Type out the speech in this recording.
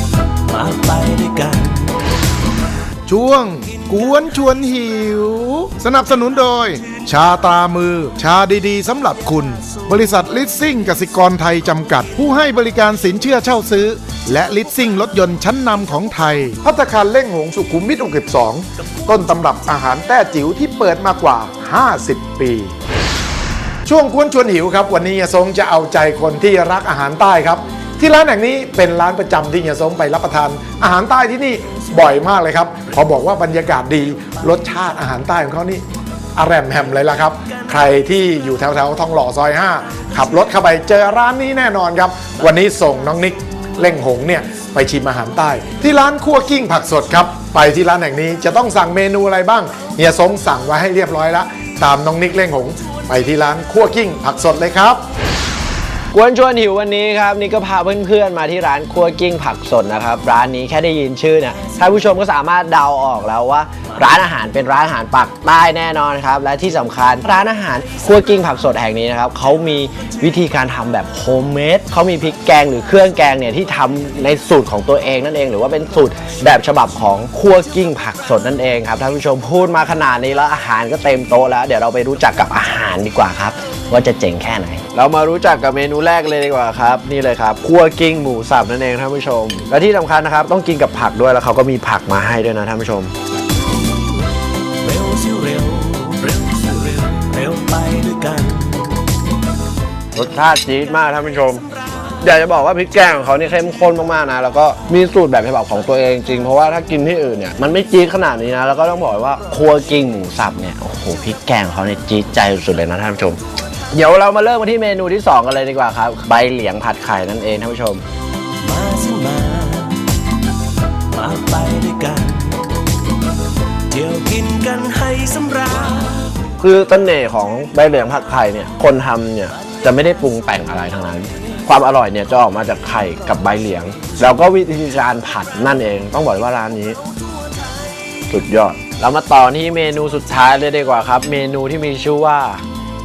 ช่วง กวนชวนหิว สนับสนุนโดย ชาตรามือ ชาดีๆสำหรับคุณ บริษัทลิสซิ่งกสิกรไทยจำกัด ผู้ให้บริการสินเชื่อเช่าซื้อ และลิสซิ่งรถยนต์ชั้นนำของไทย พัตตาคารเล่งหงสุขุมวิท62 ต้นตำรับอาหารแต้จิ๋วที่เปิดมากว่า 50 ปี ช่วงกวนชวนหิวครับ วันนี้เฮียซงจะเอาใจคนที่รักอาหารใต้ครับ ที่ร้านแห่งนี้เป็นร้านประจำที่เฮียซงไปรับประทาน อาหารใต้ที่นี่บ่อยมากเลยครับพอบอกว่าบรรยากาศดีรสชาติอาหารใต้ของเขานี่อร่มแฮมเลยล่ะครับ ใครที่อยู่แถวๆทองหล่อซอย 5 ขับรถเข้าไปเจอร้านนี้แน่นอนครับ วันนี้ส่งน้องนิกเล่งหงเนี่ยไปชิมอาหารใต้ ที่ร้านคั่วกิ้งผักสดครับ ไปที่ร้านแห่งนี้จะต้องสั่งเมนูอะไรบ้างเฮียซงสั่งไว้ให้เรียบร้อยแล้วตามน้องนิกเล่งหง ไปที่ร้านคั่วกิ้งผักสดเลยครับ กวนชวนหิววันนี้ครับนี่ก็พาเพื่อนๆมาที่ร้านครัวกิ้งผักสดนะครับ ร้านนี้แค่ได้ยินชื่อเนี่ยท่านผู้ชมก็สามารถเดาออกแล้วว่าร้านอาหารเป็นร้านอาหารปักใต้แน่นอนครับ และที่สำคัญร้านอาหารครัวกิ้งผักสดแห่งนี้นะครับเขามีวิธีการทำแบบโฮมเมดเขามีพริกแกงหรือเครื่องแกงเนี่ยที่ทำในสูตรของตัวเองนั่นเอง หรือว่าเป็นสูตรแบบฉบับของครัวกิ้งผักสดนั่นเองครับท่านผู้ชมพูดมาขนาดนี้แล้วอาหารก็เต็มโต๊ะแล้ว เดี๋ยวเราไปรู้จักกับอาหารดีกว่าครับว่าจะเจ๋งแค่ไหน เรามารู้จักกับเมนูแรกเลยดีกว่าครับ นี่เลยครับคั่วกิ้งหมูสับนั่นเองท่านผู้ชม และที่สำคัญนะครับ ต้องกินกับผักด้วยแล้วเขาก็มีผักมาให้ด้วยนะท่านผู้ชม ไปด้วยกัน รสชาติจี๊ดมากท่านผู้ชม อยากจะบอกว่าพริกแกงของเขานี่เข้มข้นมากๆนะ แล้วก็มีสูตรแบบฉบับของตัวเองจริง เพราะว่าถ้ากินที่อื่นเนี่ยมันไม่จี๊ดขนาดนี้นะ แล้วก็ต้องบอกว่าครัวกิ้งหมูสับเนี่ยโอ้โหพริกแกงของเขาเนี่ยจี๊ดใจสุดๆเลยนะท่านผู้ชม เดี๋ยวเรามาเริ่มกันที่เมนูที่สองกันเลยดีกว่าครับ ใบเหลียงผัดไข่นั่นเองท่านผู้ชม มาสิมา มาไป คือเสน่ห์ของใบเหลียงผัดไข่เนี่ยคนทำเนี่ยจะไม่ได้ปรุงแต่งอะไรทั้งนั้น ความอร่อยเนี่ยจะออกมาจากไข่กับใบเหลียง แล้วก็วิธีการผัดนั่นเอง ต้องบอกว่าร้านนี้ สุดยอด เรามาต่อที่เมนูสุดท้ายเลยดีกว่าครับ เมนูที่มีชื่อว่า